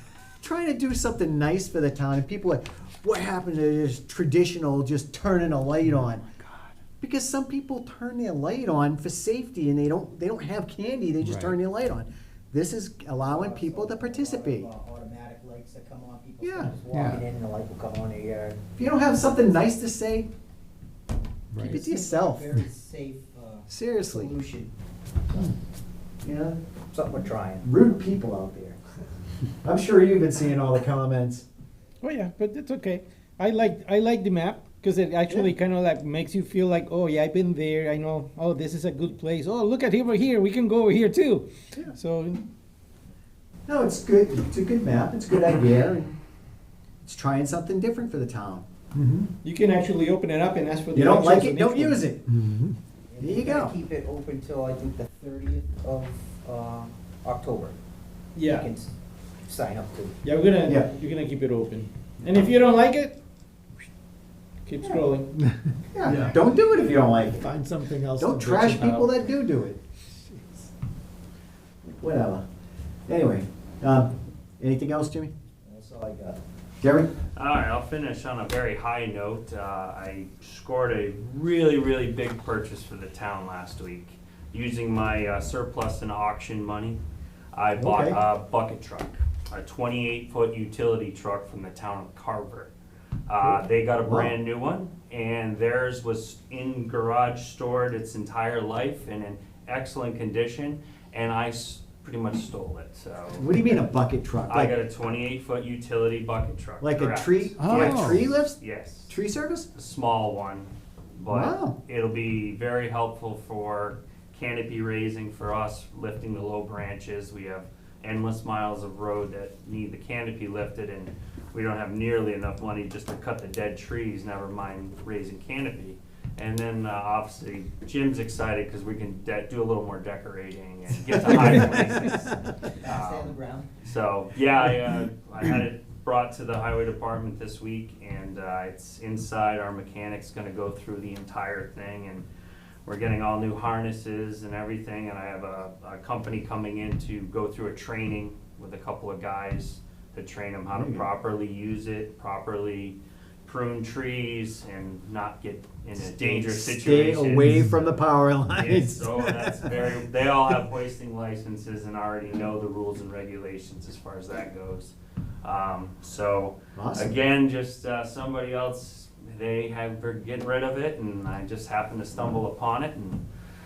Trying to do something nice for the town, and people are like, what happened to this traditional just turning a light Mm. on? Because some people turn their light on for safety, and they don't they don't have candy. They just Right. turn their light on. This is allowing people to participate. Automatic lights that come on, people Yeah. just walking Yeah. in, the light will come on their yard. If you don't have something nice to say, Right. keep it to yourself. Very safe uh, Seriously, solution, you know, something we're trying. rude people out there. I'm sure you've been seeing all the comments. Oh yeah, but it's okay. I like I like the map because it actually kind of like makes you feel like oh yeah I've been there. I know oh this is a good place. Oh look at over here. We can go over here too. Yeah. So No, it's good. It's a good map. It's a good idea. and It's trying something different for the town. Mhm. you can actually open it up and ask for. You don't like it, don't use it. Mhm. And There we're you gonna go. Keep it open till I think the thirtieth of uh, October. You Yeah, can s- sign up to. yeah, we're gonna Yeah. you're gonna keep it open. And if you don't like it, keep scrolling. Yeah, don't do it if you don't like it. Find something else. Don't to bitch trash about. people that do do it. Whatever. Anyway, um, anything else, Jimmy? That's all I got. Jerry? All right, I'll finish on a very high note. Uh, I scored a really, really big purchase for the town last week using my uh, surplus and auction money. I bought Okay. a bucket truck, a 28 foot utility truck from the town of Carver. Uh, they got a Wow. brand new one, and theirs was in garage stored its entire life in an excellent condition, and I s- pretty much stole it. So What do you mean a bucket truck? I got Like, a 28 foot utility bucket truck. like a correct. tree, Oh. like tree lifts, Yes, tree service? a small one, but Wow. it'll be very helpful for canopy raising for us, lifting the low branches. We have endless miles of road that need the canopy lifted and we don't have nearly enough money just to cut the dead trees, never mind raising canopy. And then uh, obviously Jim's excited because we can de- do a little more decorating and get to high places. Stay on the ground. So yeah, I, uh, I had it brought to the highway department this week, and uh, it's inside. Our mechanic's going to go through the entire thing, and we're getting all new harnesses and everything. And I have a, a company coming in to go through a training with a couple of guys to train them how to Mm. properly use it, properly prune trees, and not get in a dangerous situation. Stay away from the power lines. Yes, so that's very, they all have hoisting licenses and already know the rules and regulations as far as that goes. Um, so, Awesome. again, just, uh, somebody else, they have, were getting rid of it and I just happened to stumble upon it and,